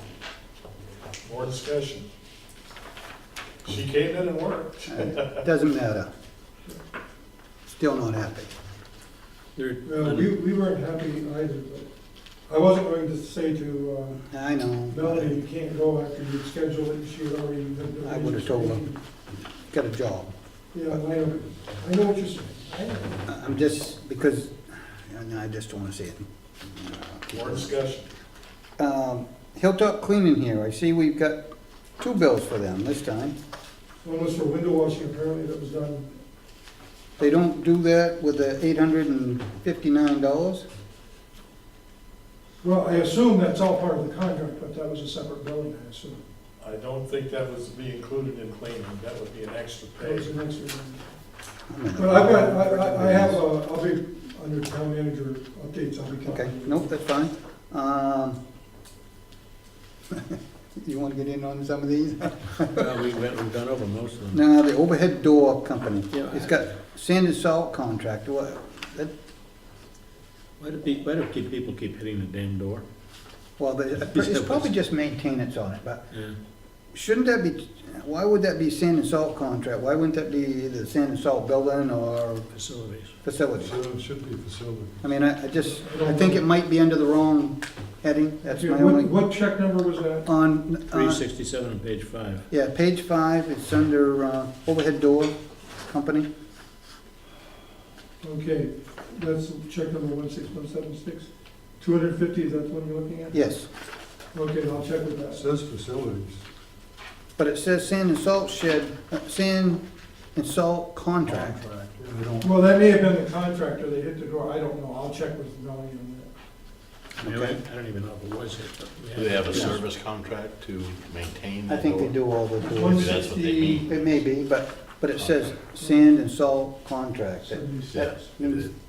More discussion. She came in and worked. Uh, Doesn't matter. Still not happy. Uh, We, we weren't happy either, but I wasn't going to say to uh, I Melanie, know, you can't go after you'd scheduled it, she had already. been- I would've told them. got a job. Yeah, I know, I know what you're saying. I know. I- I'm just, because, and I just don't wanna see it. More discussion. Um, Hilltop Cleaning here, I see we've got two bills for them this time. One was for window washing, apparently that was done, They don't do that with the eight hundred and fifty-nine dollars? well, I assume that's all part of the contract, but that was a separate billing, I assume. I don't think that was to be included in cleaning. That would be an extra That pay. was an extra one. But I've got, I, I, I have, uh, I'll be, under town manager updates, I'll be talking. Okay, nope, that's fine. Um, You wanna get in on some of these? Well, we went, we've gone over most of them. Now, the overhead door company, Yeah. it's got sand and salt contract, what, that, Why do people, why do keep- people keep hitting the damn door? well, they- it's probably just maintenance on it, but Yeah. shouldn't that be, why would that be sand and salt contract? Why wouldn't that be either sand and salt building or Facilities. facility? It should be facility. I mean, I, I just, I think it might be under the wrong heading, that's Yeah, my what- only, What check number was that? on, Three uh, sixty-seven on page five. yeah, page five, it's under, uh, overhead door company. Okay, that's check number one six one seven six. Two hundred and fifty, is that the one you're looking at? Yes, Okay, I'll check with It that. says facilities. but it says sand and salt shed, uh, sand and salt contract. Yeah, They don't, Well, that may have been the contractor, they hit the door, I don't know, I'll check with Melanie on I mean, I I don't even know if it was hit, but. we Do they have a had- service contract to maintain I that think they door? do all the that. doors. One Maybe that's what they sixty, mean. It may be, but, but it says sand and salt contract. seventy-six. Yes, it is.